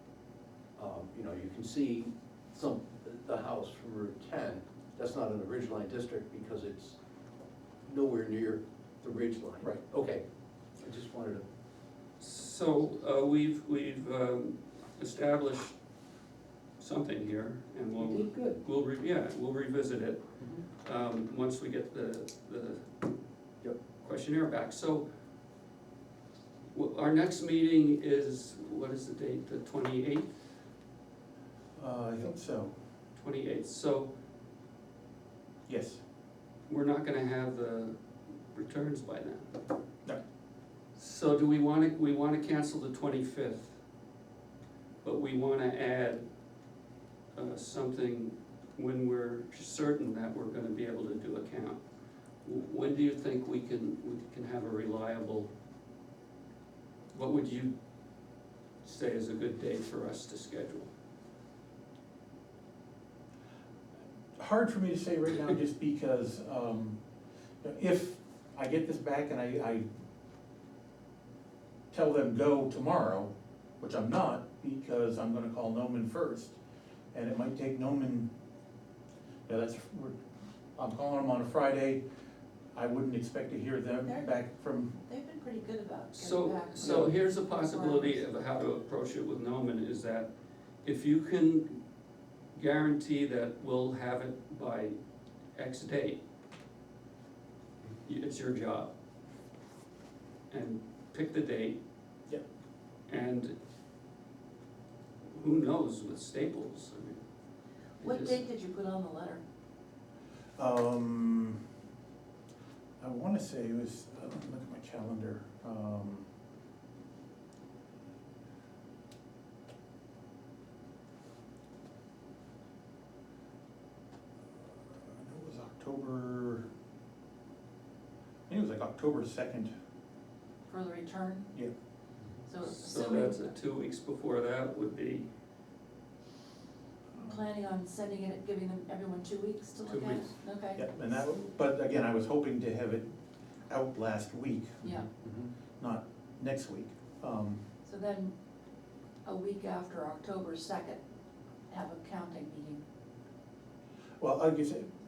um, you know, you can see some, the house from Route ten, that's not in the ridge line district because it's nowhere near the ridge line. Right. Okay, I just wanted to, So, uh, we've, we've, um, established something here and you we'll, did good. Mm-hmm. we'll, re- yeah, we'll revisit it. um, once we get the, the Yep. questionnaire back, so wh- our next meeting is, what is the date, the twenty-eighth, Uh, I think so, twenty-eighth, so yes. we're not gonna have the returns by then. No. So do we wanna, we wanna cancel the twenty-fifth, but we wanna add, uh, something when we're certain that we're gonna be able to do a count. Wh- When do you think we can, we can have a reliable, what would you say is a good day for us to schedule? Hard for me to say right now, just because um, if I get this back and I, I tell them go tomorrow, which I'm not, because I'm gonna call Noman first, and it might take Noman, yeah, that's, we're- I'm calling them on a Friday, I wouldn't expect to hear them They're- back from, They've been pretty good about getting So, back. so here's a possibility of how to approach it with Noman, is that if you can guarantee that we'll have it by X date, you- it's your job. And pick the date. Yep. And who knows with Staples, I mean. they What just- date did you put on the letter? um, I wanna say it was, uh, look at my calendar, um. I know it was October, I think it was like October second, For the return? yeah. So So assuming, that's, uh, two weeks before that would be planning on sending it, giving them, everyone two weeks to look at Two it? weeks. Okay. Yep, and that, but again, I was hoping to have it out last week, Yeah, not next week. Um, Mm-hmm. so then, a week after October second, have a counting meeting. Well, like you said,